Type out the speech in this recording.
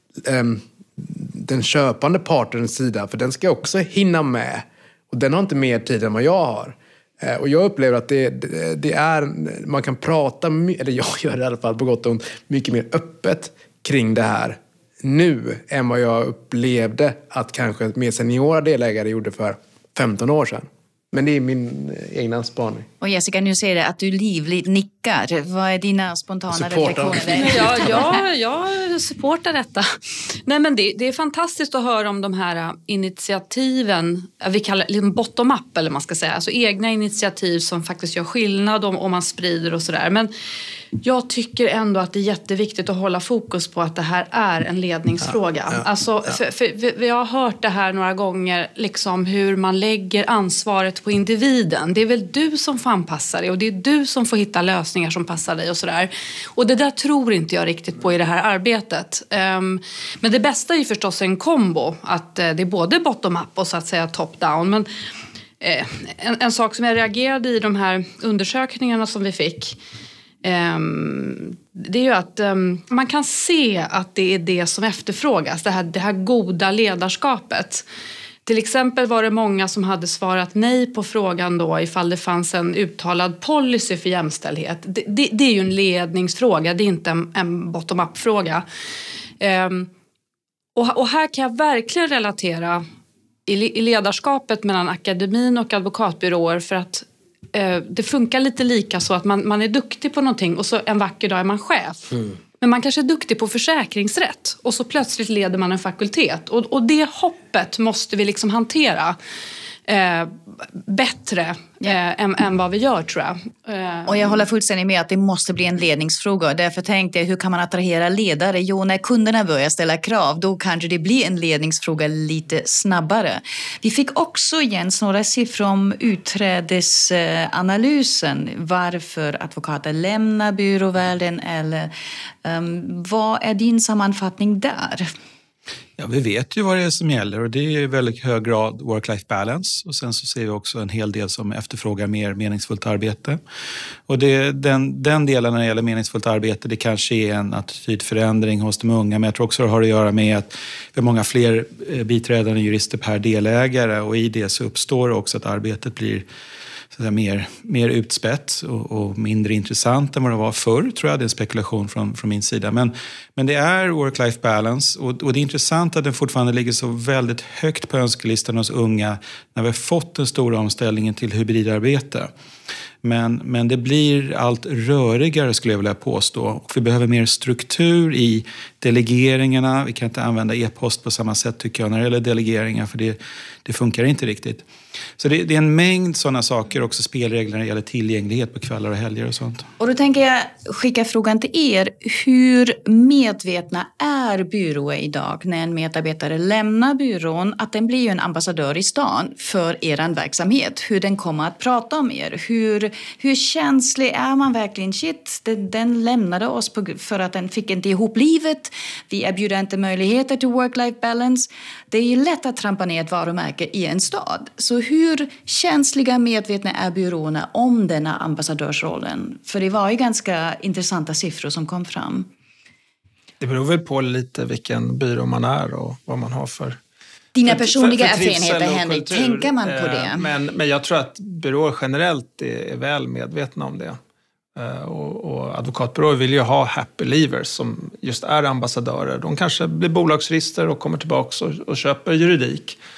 eh, den köpande partens sida, för den ska också hinna med. Och den har inte mer tid än vad jag har. Eh, och jag upplever att det, det, är, man kan prata, eller jag gör det i alla fall på gott och ont, mycket mer öppet kring det här nu än vad jag upplevde att kanske mer seniora delägare gjorde för 15 år sedan. Men det är min egna spaning. Och Jessica, nu ser jag att du livligt nickar. Vad är dina spontana reflektioner? ja, ja, jag supportar detta. Nej, men det, det, är fantastiskt att höra om de här äh, initiativen, äh, vi kallar det liksom bottom-up eller man ska säga, alltså egna initiativ som faktiskt gör skillnad om, om man sprider och sådär. Men jag tycker ändå att det är jätteviktigt att hålla fokus på att det här är en ledningsfråga. Ja, ja, alltså, ja. För, för, vi har hört det här några gånger, liksom hur man lägger ansvaret på individen. Det är väl du som får anpassa dig och det är du som får hitta lösningar som passar dig och sådär. Och det där tror inte jag riktigt på i det här arbetet arbetet. Ehm, men det bästa är ju förstås en kombo, att eh, det är både bottom-up och så att säga top-down. Men eh, en, en, sak som jag reagerade i de här undersökningarna som vi fick ehm, det är ju att ehm, man kan se att det är det som efterfrågas, det här, det här goda ledarskapet. Till exempel var det många som hade svarat nej på frågan då ifall det fanns en uttalad policy för jämställdhet. Det, det, det är ju en ledningsfråga, det är inte en, en bottom-up-fråga. Um, och, och, här kan jag verkligen relatera i, i ledarskapet mellan akademin och advokatbyråer för att uh, det funkar lite lika så att man, man är duktig på någonting och så en vacker dag är man chef. Mm. Men man kanske är duktig på försäkringsrätt och så plötsligt leder man en fakultet. Och, och det hoppet måste vi liksom hantera eh, bättre eh, än, än, vad vi gör tror jag. Eh. Och jag håller fullständigt med att det måste bli en ledningsfråga. Därför tänkte jag, hur kan man attrahera ledare? Jo, när kunderna börjar ställa krav, då kanske det blir en ledningsfråga lite snabbare. Vi fick också Jens några siffror om utträdesanalysen. Varför advokater lämnar byråvärlden eller um, vad är din sammanfattning där? Ja, vi vet ju vad det är som gäller och det är i väldigt hög grad work-life balance. Och sen så ser vi också en hel del som efterfrågar mer meningsfullt arbete. Och det, den, den delen när det gäller meningsfullt arbete, det kanske är en attitydförändring hos de unga, men jag tror också det har att göra med att vi har många fler eh, biträdande jurister per delägare och i det så uppstår också att arbetet blir så mer, mer utspätt och, och, mindre intressant än vad det var förr, tror jag. Det är en spekulation från, från min sida. Men, men det är work-life balance och, och det är intressant att den fortfarande ligger så väldigt högt på önskelistan hos unga när vi har fått den stora omställningen till hybridarbete. Men, men det blir allt rörigare skulle jag vilja påstå. Och vi behöver mer struktur i delegeringarna. Vi kan inte använda e-post på samma sätt tycker jag när det gäller delegeringar för det, det funkar inte riktigt. Så det, det, är en mängd sådana saker, också spelregler när det gäller tillgänglighet på kvällar och helger och sånt. Och då tänker jag skicka frågan till er. Hur medvetna är byråer idag när en medarbetare lämnar byrån att den blir ju en ambassadör i stan för er verksamhet? Hur den kommer att prata om er? Hur, hur känslig är man verkligen? Shit, den, den lämnade oss på, för att den fick inte ihop livet. Vi erbjuder inte möjligheter till work-life balance. Det är ju lätt att trampa ner ett varumärke i en stad. Så hur känsliga medvetna är byråerna om denna ambassadörsrollen? För det var ju ganska intressanta siffror som kom fram. Det beror väl på lite vilken byrå man är och vad man har för dina personliga erfarenheter, Henrik, tänker man på det? Eh, men, men jag tror att byråer generellt är, är väl medvetna om det. Eh, och, och advokatbyråer vill ju ha happy leavers som just är ambassadörer. De kanske blir bolagsjurister och kommer tillbaka och, och köper juridik